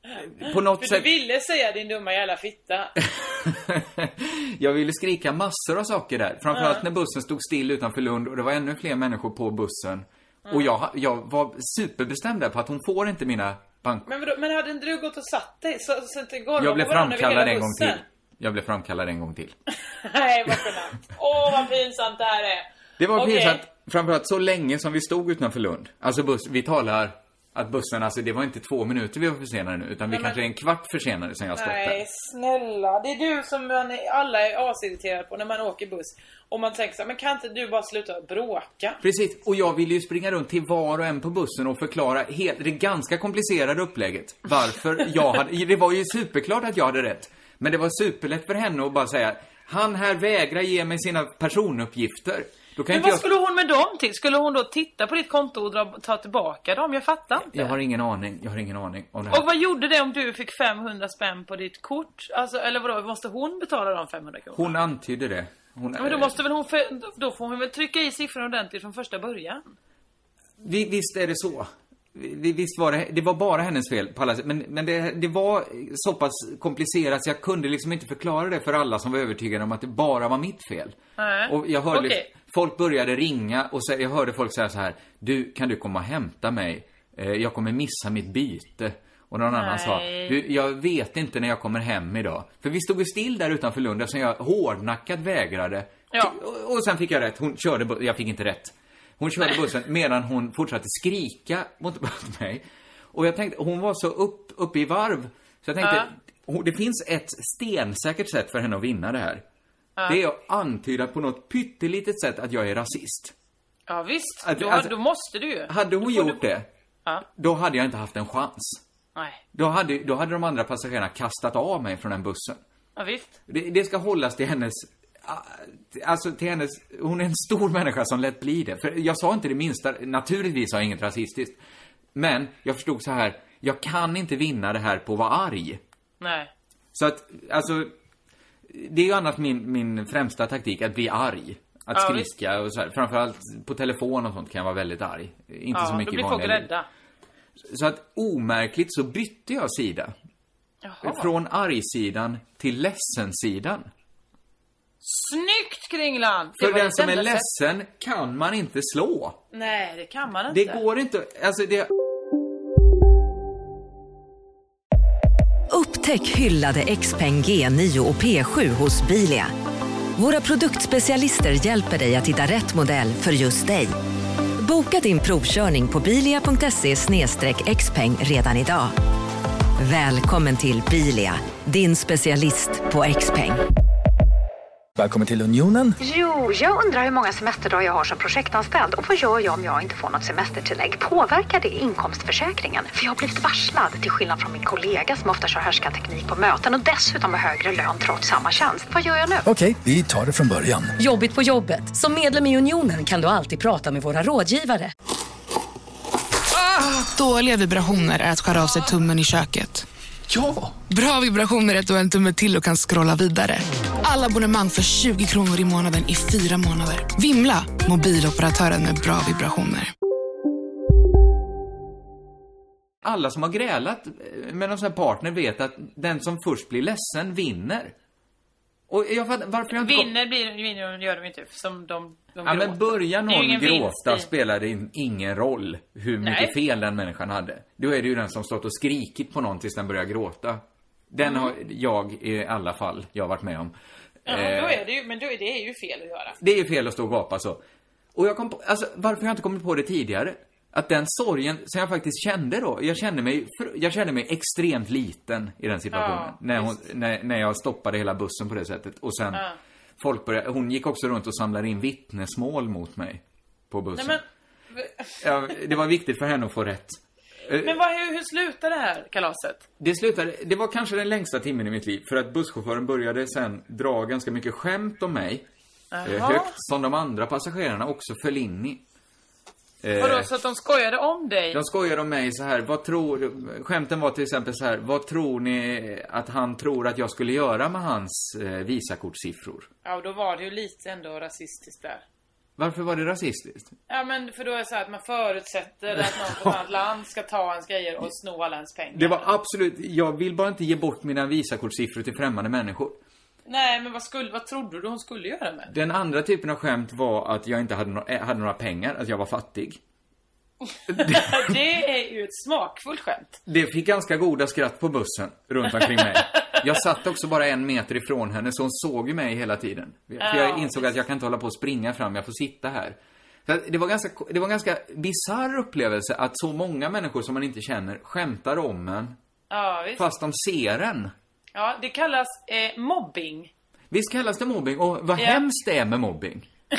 På något För du sätt... ville säga din dumma jävla fitta. jag ville skrika massor av saker där. Framförallt när bussen stod still utanför Lund och det var ännu fler människor på bussen. Och jag, jag var superbestämd där på att hon får inte mina bank... Men, vadå, men hade inte du gått och satt dig? Så, så det går Jag blev framkallad en gång till. Jag blev framkallad en gång till. Nej, vad genant. Åh, vad pinsamt det här är. Det var Okej. pinsamt, framförallt så länge som vi stod utanför Lund. Alltså buss, vi talar att bussen, alltså det var inte två minuter vi var försenade nu, utan vi Nej, kanske är en kvart försenade sen jag stått Nej, där. snälla. Det är du som man alla är asirriterade på när man åker buss. Och man tänker så här, men kan inte du bara sluta bråka? Precis, och jag ville ju springa runt till var och en på bussen och förklara helt, det ganska komplicerade upplägget. Varför jag hade, det var ju superklart att jag hade rätt. Men det var superlätt för henne att bara säga, han här vägrar ge mig sina personuppgifter. Då kan Men inte vad jag... skulle hon med dem till? Skulle hon då titta på ditt konto och dra, ta tillbaka dem? Jag fattar inte. Jag har ingen aning, jag har ingen aning om det här. Och vad gjorde det om du fick 500 spänn på ditt kort? Alltså, eller vadå, måste hon betala de 500 kronorna? Hon antydde det. Hon, Men då måste väl hon, för, då får hon väl trycka i siffrorna ordentligt från första början? Vi, visst är det så. Vi, visst var det, det var bara hennes fel på alla sätt. Men, men det, det var så pass komplicerat så jag kunde liksom inte förklara det för alla som var övertygade om att det bara var mitt fel. Nej. Och jag hörde, Okej. folk började ringa och så, jag hörde folk säga så här, du, kan du komma och hämta mig? Eh, jag kommer missa mitt byte. Och någon annan sa, Nej. du, jag vet inte när jag kommer hem idag. För vi stod ju still där utanför Lund eftersom jag hårdnackat vägrade. Ja. Och, och sen fick jag rätt, hon körde, jag fick inte rätt. Hon körde bussen medan hon fortsatte skrika mot, mig. Och jag tänkte, hon var så upp, uppe i varv. Så jag tänkte, hon, det finns ett stensäkert sätt för henne att vinna det här. Det är att antyda på något pyttelitet sätt att jag är rasist. Ja visst, Att- då, alltså- då måste du ju. Hade hon gjort du- det, Ja. då hade jag inte haft en chans. Nej. Då hade, då hade de andra passagerarna kastat av mig från den bussen. Ja, visst. Det, det ska hållas till hennes, alltså till hennes, hon är en stor människa som lätt blir det. För jag sa inte det minsta, naturligtvis sa jag inget rasistiskt. Men jag förstod så här, jag kan inte vinna det här på att vara arg. Nej. Så att, alltså, det är ju annars min, min främsta taktik, att bli arg. Att Ja, skrika och så här. Framförallt på telefon och sånt kan jag vara väldigt arg. Inte ja, så mycket då blir i folk vanliga rädda. Så att omärkligt så bytte jag sida. Jaha. Från arg-sidan till ledsen-sidan. Snyggt Kringland! Det För den som är enda sätt. ledsen kan man inte slå. Nej, det kan man inte. Det går inte, alltså det... Upptäck hyllade XPeng G9 och P7 hos Bilia. Våra produktspecialister hjälper dig att hitta rätt modell för just dig. Boka din provkörning på bilia.se xpeng redan idag. Välkommen till Bilia, din specialist på XPeng. Välkommen till Unionen. Jo, jag undrar hur många semesterdagar jag har som projektanställd och vad gör jag om jag inte får något semestertillägg? Påverkar det inkomstförsäkringen? För jag har blivit varslad, till skillnad från min kollega som ofta kör härskarteknik på möten och dessutom har högre lön trots samma tjänst. Vad gör jag nu? Okej, vi tar det från början. Jobbigt på jobbet. Som medlem i Unionen kan du alltid prata med våra rådgivare. Dåliga vibrationer är att skära av sig tummen i köket. Ja! Bra vibrationer är att du har en tumme till och kan scrolla vidare. Alla abonnemang för 20 kronor i månaden i fyra månader. Vimla! Mobiloperatören med bra vibrationer. Alla som har grälat med någon sån här partner vet att den som först blir ledsen vinner. Och jag fattar, varför jag inte Vinner blir vinner gör de inte, som de, de Ja, gråter. men börjar någon vinst gråta i- spelar det in- ingen roll hur mycket Nej. fel den människan hade. Då är det ju den som stått och skrikit på någon tills den börjar gråta. Den Mm. har jag i alla fall, jag har varit med om. Ja, Eh, då är det ju, men då är det ju fel att göra. det är ju fel att stå och gapa så. Och jag kom på, alltså varför har jag inte kommit på det tidigare? Att den sorgen som jag faktiskt kände då, jag kände mig, jag kände mig extremt liten i den situationen. Ja, när, hon, när, när jag stoppade hela bussen på det sättet. Och sen, Ja. folk började, hon gick också runt och samlade in vittnesmål mot mig. På bussen. Nej, men, Ja, det var viktigt för henne att få rätt. Eh, men vad, hur, hur slutar det här kalaset? Det slutade, det var kanske den längsta timmen i mitt liv. För att busschauffören började sen dra ganska mycket skämt om mig. Eh, Jaha. högt, som de andra passagerarna också föll in i. Eh, Vadå, så att de skojade om dig? De skojar om mig så här, vad tror... Skämten var till exempel så här, vad tror ni att han tror att jag skulle göra med hans eh, Visakortssiffror? Ja, och då var det ju lite ändå rasistiskt där. Varför var det rasistiskt? Ja, men för då är det så här att man förutsätter att någon från ett annat land ska ta ens grejer och sno alla ens pengar. Det var absolut, jag vill bara inte ge bort mina Visakortssiffror till främmande människor. Nej, men vad, skulle, vad trodde du hon skulle göra med Den andra typen av skämt var att jag inte hade, no eh, hade några pengar, att jag var fattig. Det är ju ett smakfullt skämt. Det fick ganska goda skratt på bussen runt omkring mig. Jag satt också bara en meter ifrån henne, så hon såg ju mig hela tiden. För jag Ja, insåg att jag kan inte hålla på och springa fram, jag får sitta här. Så det var ganska, det var en ganska bisarr upplevelse att så många människor som man inte känner skämtar om en, Ja, visst. fast de ser en. Ja, det kallas eh, mobbing. Visst kallas det mobbing? Och vad Ja. hemskt det är med mobbing.